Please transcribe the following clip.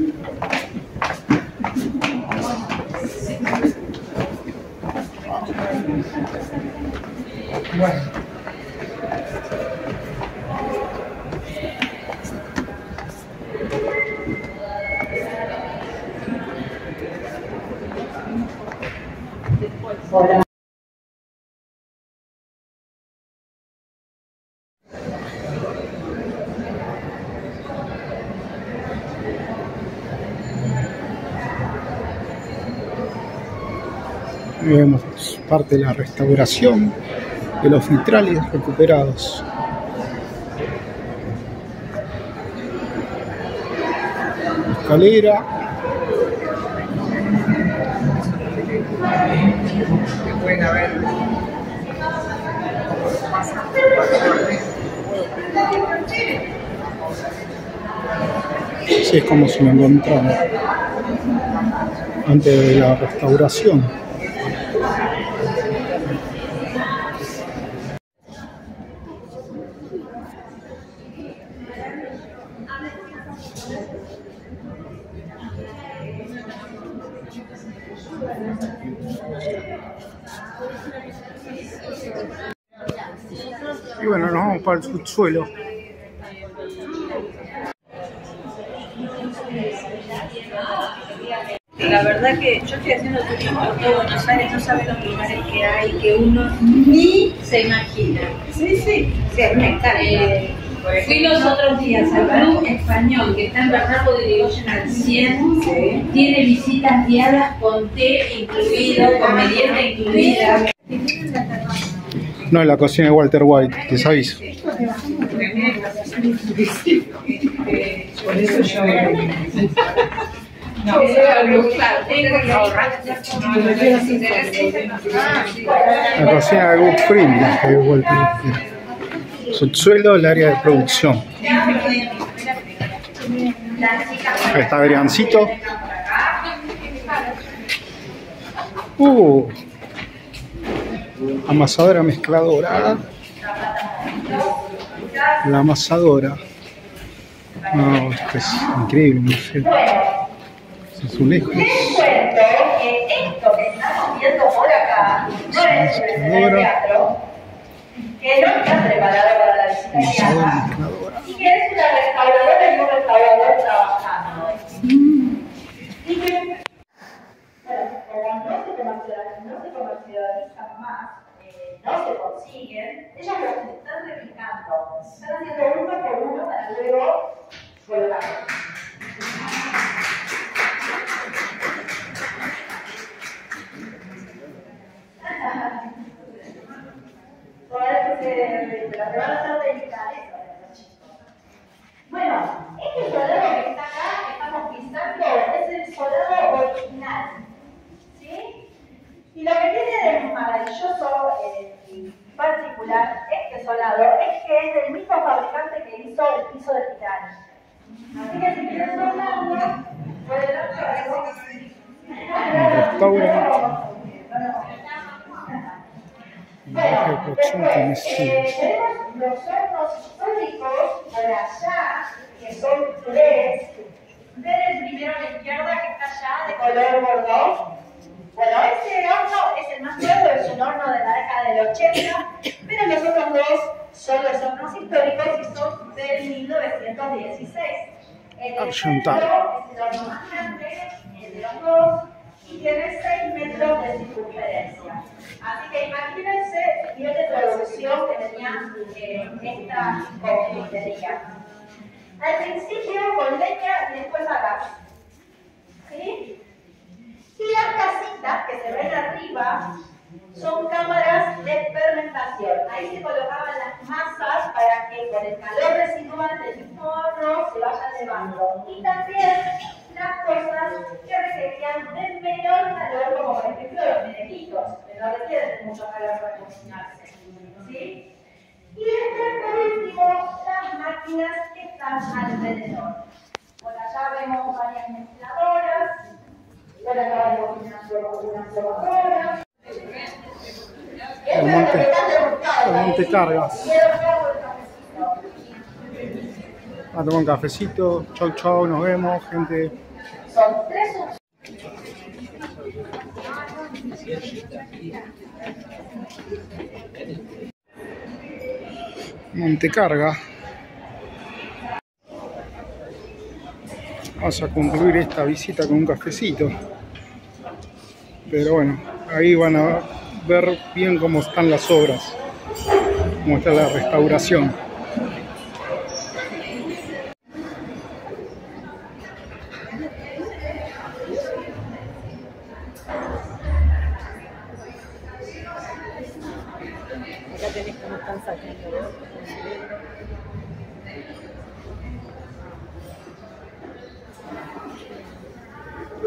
bajar. Y vemos parte de la restauración de los vitrales recuperados. Escalera. Así es como se lo encontramos antes de la restauración. Para el subsuelo. La verdad que yo estoy haciendo turismo por todo Buenos Aires, no saben los lugares que hay que uno ni se imagina. Sí, sí, sí, me encanta. Eh, fui los otros días al club español que está en Bernardo de Irigoyen al 100. Tiene visitas guiadas con té incluido, con merienda incluida. No, en la cocina de Walter White, les aviso. Por eso yo. No. Subsuelo, el área de producción. Ahí está Adriancito. Uh, amasadora mezcladora. La amasadora. No, esto es increíble, no sé. Es azulejos. Les cuento que esto que estamos viendo por acá no es de teatro, que no está preparado para la visita y que es una restauradora y un restaurador trabajando. Y que, bueno, como no se comercializan, no se comercializan más, eh, no se consiguen, ellas los están replicando. Están haciendo uno por uno para luego colocarlos. Ahora que se pero te van a hacer dedicar eso a los chicos. Bueno, este soldado que está acá, que estamos pisando, es el soldado original. ¿Sí? Y lo que tiene de maravilloso eh, y particular este soldado es que es del mismo fabricante que hizo el piso de titanio. Así que si quieren soldarlo, pueden hacerlo. Restaura. Bueno, Baja de cocción con después, estilo. eh, tenemos los hornos históricos, de allá, que son tres, ven el primero a la izquierda que está allá de color bordeaux. Bueno, ese horno es el más nuevo, es un horno de la década del 80, pero los otros dos son los hornos históricos y son del 1916. El del centro es el horno más grande, el de los dos, y tiene 6 metros de circunferencia. Así que imagínense el nivel de producción que tenía eh, esta confitería. Al principio con leña y después a gas. ¿Sí? Y las casitas que se ven arriba son cámaras de fermentación. Ahí se colocaban las masas para que con el calor residual del mismo horno se vayan elevando. Y también las cosas que requerían de menor calor, como por ejemplo los menequitos, que no requieren mucho calor para cocinarse. ¿Sí? Y después, por último, las máquinas que están alrededor. Por allá vemos varias mezcladoras, por acá vemos una probadora. El monte, el monte Cargas. A tomar un cafecito. Chau, chau, nos vemos, gente. Montecarga. Vamos a concluir esta visita con un cafecito. Pero bueno, ahí van a ver bien cómo están las obras, cómo está la restauración.